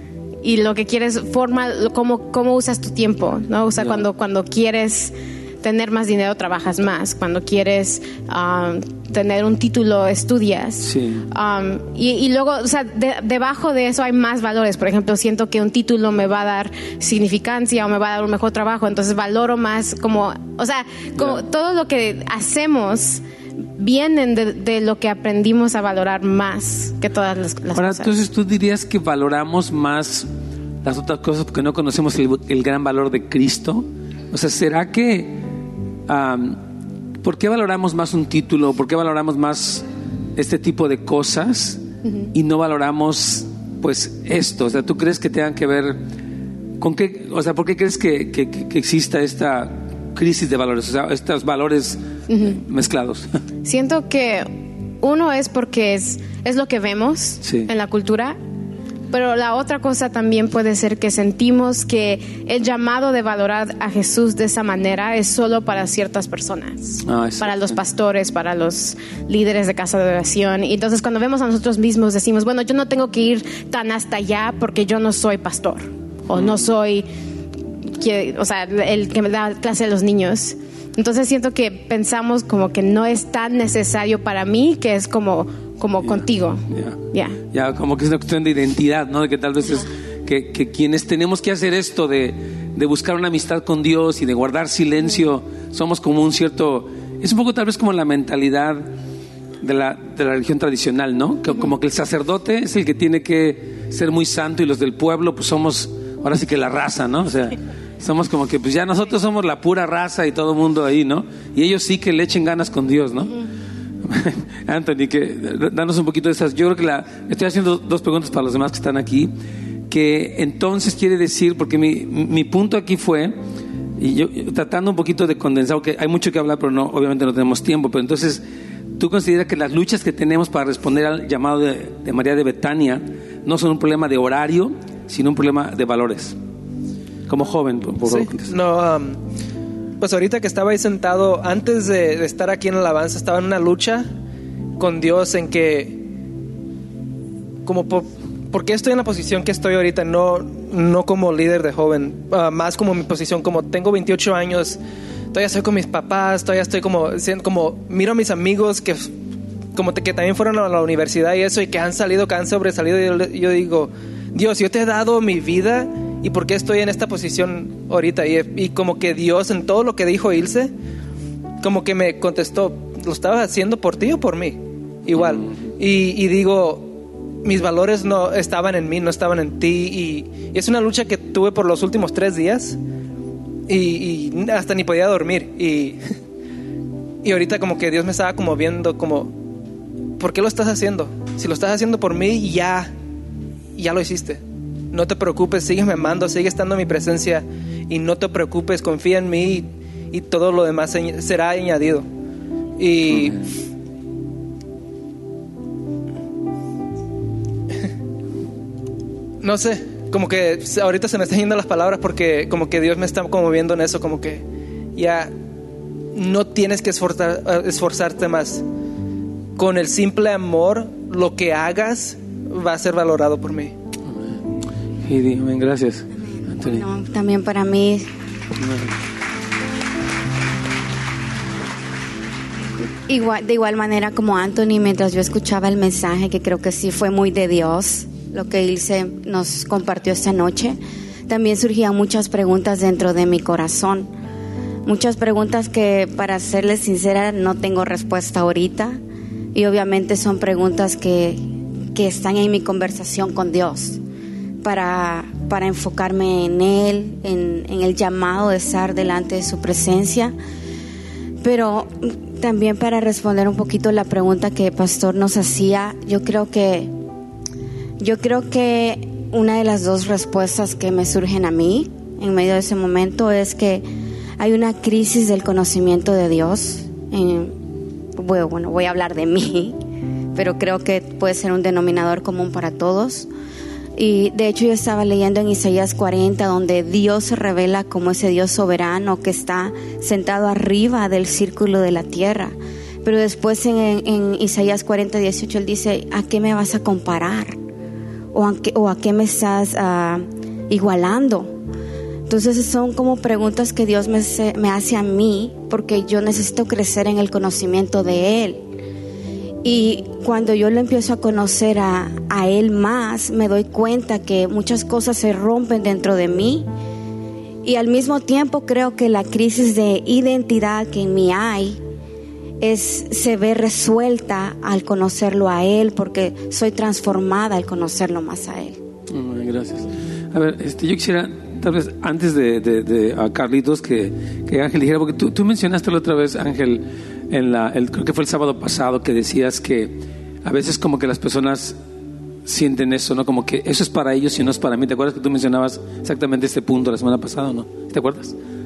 y lo que quieres forma cómo, cómo usas tu tiempo, ¿no? O sea, cuando, cuando quieres tener más dinero trabajas más, cuando quieres um, tener un título estudias. Sí. Um, y, y, luego, o sea, de, debajo de eso hay más valores. Por ejemplo, siento que un título me va a dar significancia o me va a dar un mejor trabajo, entonces valoro más como, o sea, como yeah. todo lo que hacemos vienen de, de, lo que aprendimos a valorar más que todas las, las Ahora, cosas. Entonces tú dirías que valoramos más las otras cosas porque no conocemos el, el gran valor de Cristo. O sea, ¿será que um, ¿por qué valoramos más un título? ¿Por qué valoramos más este tipo de cosas uh -huh. y no valoramos pues esto? O sea, ¿tú crees que tengan que ver con qué? O sea, ¿por qué crees que, que, que exista esta crisis de valores? O sea, estos valores uh -huh. mezclados. Siento que uno es porque es, es lo que vemos sí. en la cultura pero la otra cosa también puede ser que sentimos que el llamado de valorar a Jesús de esa manera es solo para ciertas personas, ah, para los pastores, para los líderes de casa de oración. Y entonces cuando vemos a nosotros mismos decimos, bueno, yo no tengo que ir tan hasta allá porque yo no soy pastor o mm. no soy, que, o sea, el que me da clase a los niños. Entonces siento que pensamos como que no es tan necesario para mí, que es como como yeah, contigo. Ya, yeah. yeah, como que es una cuestión de identidad, ¿no? De que tal vez es que, que quienes tenemos que hacer esto de, de, buscar una amistad con Dios y de guardar silencio, somos como un cierto, es un poco tal vez como la mentalidad de la, de la religión tradicional, ¿no? Que, como que el sacerdote es el que tiene que ser muy santo y los del pueblo pues somos, ahora sí que la raza, ¿no? O sea, somos como que pues ya nosotros somos la pura raza y todo el mundo ahí, ¿no? Y ellos sí que le echen ganas con Dios, ¿no? Anthony, que danos un poquito de esas. Yo creo que la, estoy haciendo dos preguntas para los demás que están aquí. Que entonces quiere decir, porque mi, mi punto aquí fue, y yo tratando un poquito de condensar, que hay mucho que hablar, pero no, obviamente no tenemos tiempo, pero entonces tú consideras que las luchas que tenemos para responder al llamado de, de María de Betania no son un problema de horario, sino un problema de valores. Como joven, por, por sí. No, um, pues ahorita que estaba ahí sentado, antes de, de, estar aquí en alabanza, estaba en una lucha con Dios en que, como por, ¿por qué estoy en la posición que estoy ahorita? No, no como líder de joven, ah, más como mi posición, como tengo 28 años, todavía estoy con mis papás, todavía estoy como, como miro a mis amigos que, como que también fueron a la universidad y eso, y que han salido, que han sobresalido, y yo, yo digo, Dios, yo te he dado mi vida, ¿y por qué estoy en esta posición ahorita? Y, y como que Dios, en todo lo que dijo Ilse, como que me contestó, ¿lo estabas haciendo por ti o por mí? Igual. Y, y digo, mis valores no estaban en mí, no estaban en ti. Y, es una lucha que tuve por los últimos tres días. Y, hasta ni podía dormir. Y, y ahorita como que Dios me estaba como viendo como, ¿por qué lo estás haciendo? Si lo estás haciendo por mí, ya, ya lo hiciste. No te preocupes, sigue amando, sigue estando en mi presencia. Y no te preocupes, confía en mí y, todo lo demás será añadido. Y... no sé, como que ahorita se me están yendo las palabras porque como que Dios me está como viendo en eso, como que ya no tienes que esforzar, esforzarte más. Con el simple amor, lo que hagas va a ser valorado por mí. Y amén, gracias. también para mí. Igual, de igual manera como Anthony, mientras yo escuchaba el mensaje, que creo que sí fue muy de Dios, lo que Ilse nos compartió esta noche, también surgían muchas preguntas dentro de mi corazón. Muchas preguntas que, para serles sincera, no tengo respuesta ahorita. Y obviamente son preguntas que, que están en mi conversación con Dios. Para, para enfocarme en Él, en, el llamado de estar delante de su presencia. Pero también para responder un poquito la pregunta que el pastor nos hacía, yo creo que yo creo que una de las dos respuestas que me surgen a mí en medio de ese momento es que hay una crisis del conocimiento de Dios. bueno, voy a hablar de mí, pero creo que puede ser un denominador común para todos. Y de hecho yo estaba leyendo en Isaías 40 donde Dios se revela como ese Dios soberano que está sentado arriba del círculo de la tierra. Pero después en, Isaías 40, 18 él dice, ¿a qué me vas a comparar? o a qué, me estás ah, igualando. Entonces son como preguntas que Dios me, me hace a mí porque yo necesito crecer en el conocimiento de Él. Y cuando yo lo empiezo a conocer a, a, Él más, me doy cuenta que muchas cosas se rompen dentro de mí. Y al mismo tiempo creo que la crisis de identidad que en mí hay es, se ve resuelta al conocerlo a Él, porque soy transformada al conocerlo más a Él. gracias. A ver, este, yo quisiera, tal vez antes de, a Carlitos, que, que, Ángel dijera, porque tú, tú mencionaste la otra vez, Ángel, en la, el, creo que fue el sábado pasado, que decías que a veces como que las personas sienten eso, ¿no? Como que eso es para ellos y no es para mí. ¿Te acuerdas que tú mencionabas exactamente este punto la semana pasada, no? ¿Te acuerdas?